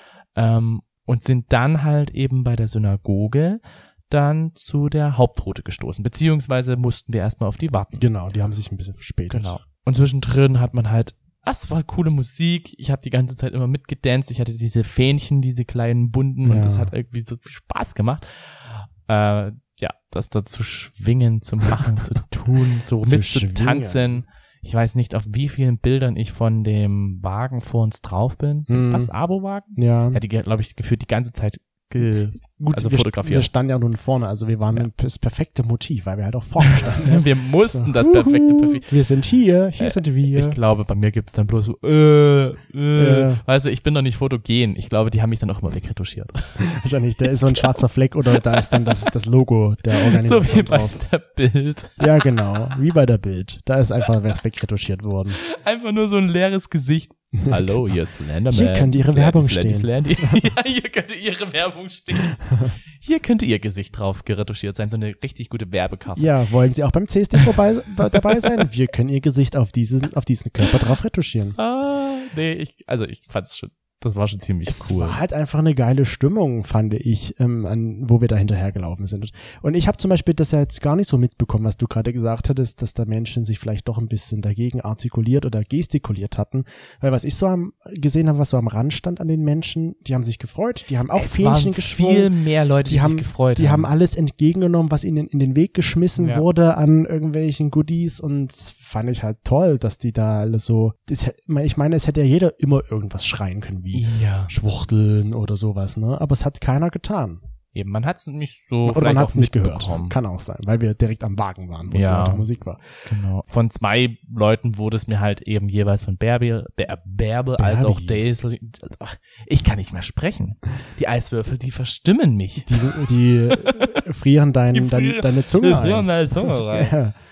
Ähm, und sind dann halt eben bei der Synagoge dann zu der Hauptroute gestoßen, beziehungsweise mussten wir erstmal auf die warten. Genau, die haben sich ein bisschen verspätet. Genau. Und zwischendrin hat man halt, ah, es war coole Musik. Ich habe die ganze Zeit immer mitgedanced. Ich hatte diese Fähnchen, diese kleinen bunten Ja. und das hat irgendwie so viel Spaß gemacht. Äh, ja, das da zu schwingen, zu machen, zu tun, so Zu mitzutanzen. Ich weiß nicht, auf wie vielen Bildern ich von dem Wagen vor uns drauf bin. Mhm. Was, Abo-Wagen? Ja. Ja, die, glaube ich, gefühlt die ganze Zeit ge Gut, Also wir, fotografiert. wir standen ja nun vorne, also wir waren Ja. das perfekte Motiv, weil wir halt auch vorne standen. wir mussten das perfekte Uhu, Profil. Wir sind hier, hier Äh, sind wir. Ich glaube, bei mir gibt's dann bloß so, äh, äh. Ja. Weißt du, ich bin doch nicht fotogen. Ich glaube, die haben mich dann auch immer wegretuschiert. Wahrscheinlich, da ist so ein schwarzer Fleck oder da ist dann das, das Logo der So wie Organisation bei drauf. der Bild. Ja, genau, wie bei der Bild. Da ist einfach was wegretuschiert worden. Einfach nur so ein leeres Gesicht. Hallo, ihr Slenderman. Hier könnte Ihre Slendy, Werbung Slendy, stehen. Slendy. ja, hier könnte Ihre Werbung stehen. Hier könnte Ihr Gesicht drauf geretuschiert sein. So eine richtig gute Werbekarte. Ja, wollen Sie auch beim CSD vorbei, bei- dabei sein? Wir können Ihr Gesicht auf diesen, auf diesen Körper drauf retuschieren. Ah, nee, ich, also ich fand's schon, das war schon ziemlich Es cool. war halt einfach eine geile Stimmung, fand ich, ähm, an, wo wir da hinterhergelaufen sind. Und ich habe zum Beispiel das ja jetzt gar nicht so mitbekommen, was du gerade gesagt hattest, dass da Menschen sich vielleicht doch ein bisschen dagegen artikuliert oder gestikuliert hatten. Weil was ich so am, gesehen habe, was so am Rand stand an den Menschen, die haben sich gefreut, die haben auch es Fähnchen waren viel geschwungen. mehr Leute, die, Die haben- sich gefreut Die haben haben. alles entgegengenommen, was ihnen in den Weg geschmissen Ja. wurde an irgendwelchen Goodies und das fand ich halt toll, dass die da alle so, das, hä- ich meine, es hätte ja jeder immer irgendwas schreien können, wie ja. Schwuchteln oder sowas, ne? Aber es hat keiner getan. Eben, man hat's nicht so Oder vielleicht man auch hat's nicht gehört. mitbekommen. Kann auch sein, weil wir direkt am Wagen waren, wo Ja. die laute Musik war. Genau. Von zwei Leuten wurde es mir halt eben jeweils von Bärbel, Bär, Bärbel als Bärbi. auch Daisel. Ach, Ich kann nicht mehr sprechen. Die Eiswürfel, die verstimmen mich. Die, die frieren, dein, Die frieren- dein, deine Zunge ein. meine Zunge